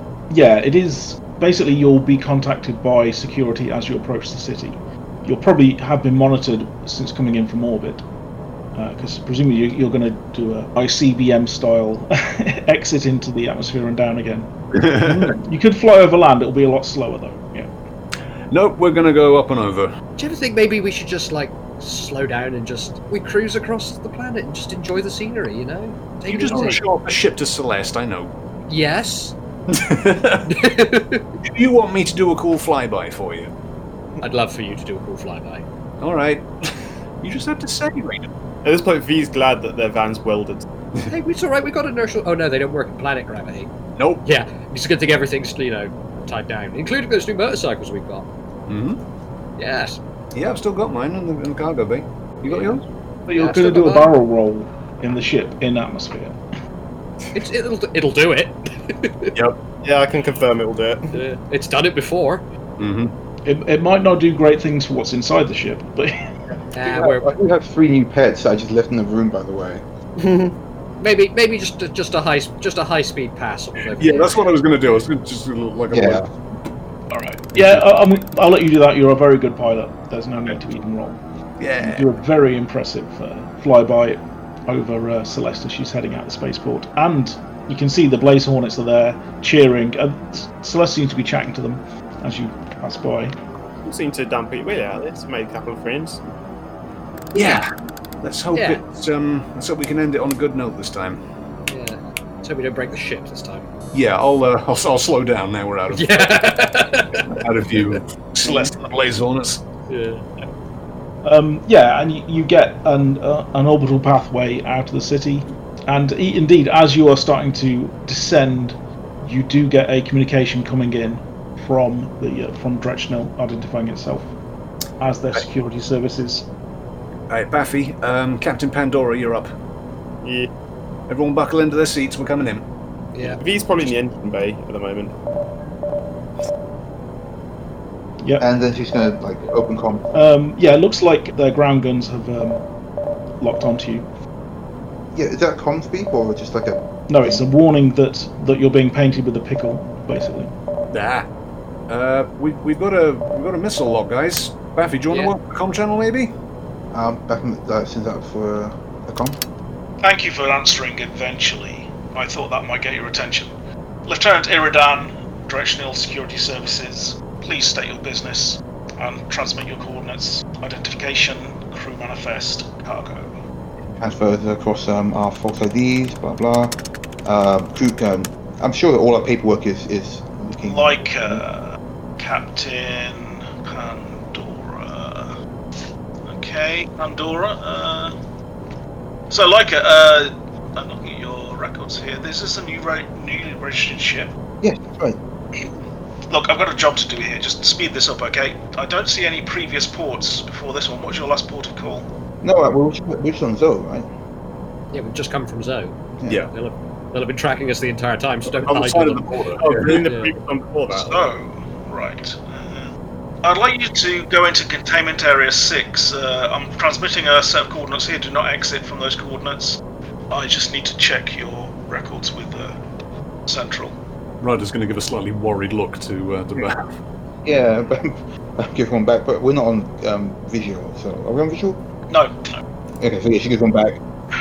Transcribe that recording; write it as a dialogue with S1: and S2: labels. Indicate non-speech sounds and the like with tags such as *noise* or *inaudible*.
S1: Yeah, it is. Basically, you'll be contacted by security as you approach the city. You'll probably have been monitored since coming in from orbit, because presumably you- you're going to do a ICBM style *laughs* exit into the atmosphere and down again. you could fly over land; it'll be a lot slower though. Yeah.
S2: Nope, we're going to go up and over.
S3: Do you ever think maybe we should just like slow down and just we cruise across the planet and just enjoy the scenery? You know, Take
S2: You
S3: it
S2: just want to
S3: easy.
S2: show off a ship to Celeste, I
S3: *laughs*
S2: know.
S3: Yes,
S2: Do you want me to do a cool flyby for you?
S3: I'd love for you to do a cool flyby.
S2: All right. *laughs* You just have to say, Radar.
S4: At this point, V's glad that their van's welded.
S3: hey, it's all right. We got inertial. Oh no, they don't work in planet gravity.
S2: Nope.
S3: Yeah, it's a good thing everything's you know tied down, including those new motorcycles we've got.
S2: hmm
S3: Yes.
S2: Yeah, I've still got mine in the, in the cargo bay. You got yours?
S1: But you're
S3: Yeah,
S1: going to
S3: still
S1: do a
S3: got that.
S1: barrel roll in the ship in atmosphere.
S3: It's, it'll it'll do it.
S2: Yep.
S4: Yeah, I can confirm it will do it.
S3: Uh, it's done it before.
S2: hmm
S1: It, it might not do great things for what's inside the ship, but *laughs*
S3: Uh,
S5: I
S3: we're,
S5: think we have three new pets that I just left in the room, by the way.
S3: maybe maybe just a, just a high just a high speed pass. Or something.
S2: Yeah, that's what I was going to do. I was going to just do like a
S5: Yeah.
S1: yeah, I, I'm, I'll let you do that. You're a very good pilot. There's no need to even roll.
S2: yeah.
S1: do a very impressive uh, flyby over uh, Celeste as she's heading out the spaceport. And you can see the Blaze Hornets are there cheering. Uh, S- Celeste seems to be chatting to them as you pass by.
S4: You seem to damp it well out. Let's make a couple of friends.
S2: Yeah. Let's hope
S3: Yeah.
S2: it. Um, let's hope we can end it on a good note this time.
S3: Yeah. Let's hope we don't break the ship this time.
S2: *laughs* Yeah, I'll uh, I'll, I'll slow down now. We're out of
S3: Yeah.
S2: out of view. Celeste and the Blaze Hornets.
S3: yeah.
S1: Um, yeah, and you, you get an uh, an orbital pathway out of the city, and e- indeed, as you are starting to descend, you do get a communication coming in from the uh, from Drechnell identifying itself as their security services.
S2: All right, Baffy, um, Captain Pandora, you're up.
S4: Yeah.
S2: Everyone buckle into their seats. We're coming in.
S3: Yeah.
S4: V's probably in the engine bay at the moment.
S5: And then she's gonna like open com.
S1: Um, yeah, it looks like their ground guns have um, locked onto you.
S5: Yeah, is that com speak or just like a?
S1: No, it's a warning that that you're being painted with a pickle, basically.
S2: Ah. Uh, we we've got a we've got a missile log, guys. Baffy, do you want
S3: Yeah.
S2: to work the com channel maybe?
S5: Um, back in the uh, sends out for uh, a com.
S1: Thank you for answering eventually. I thought that might get your attention. Lieutenant Iridan, Directional Security Services, please state your business and transmit your coordinates, identification, crew manifest, cargo.
S5: transfers across um, our false IDs, blah blah. Um, crew, um, I'm sure that all our paperwork is is looking
S1: Like uh, Captain Pandora. Okay, Pandora. Uh, so, like, uh, I'm looking at your records here. This is a new, re- newly registered ship.
S5: Yes, that's right.
S1: *clears throat* Look, I've got a job to do here. Just speed this up, okay? I don't see any previous ports before this one. What's your last port of call?
S5: No, uh, we're just- we're just on Zoe, right?
S3: Yeah, we've just come from Zoe.
S2: Yeah.
S3: They'll have, they'll have been tracking us the entire time, so don't
S2: On the
S3: hide
S2: side of
S3: them.
S2: the border.
S4: Oh, we're in the
S3: Yeah.
S4: previous one before that.
S1: So, Oh, right. Uh, I'd like you to go into containment area 6. Uh, I'm transmitting a set of coordinates here. Do not exit from those coordinates. I just need to check your records with uh, Central.
S2: Ryder's going to give a slightly worried look to uh, to Baff.
S5: Yeah, *laughs* but I'll give one back. But we're not on um, visual, so are we on visual?
S1: No, no.
S5: Okay, so yeah, she gives one back.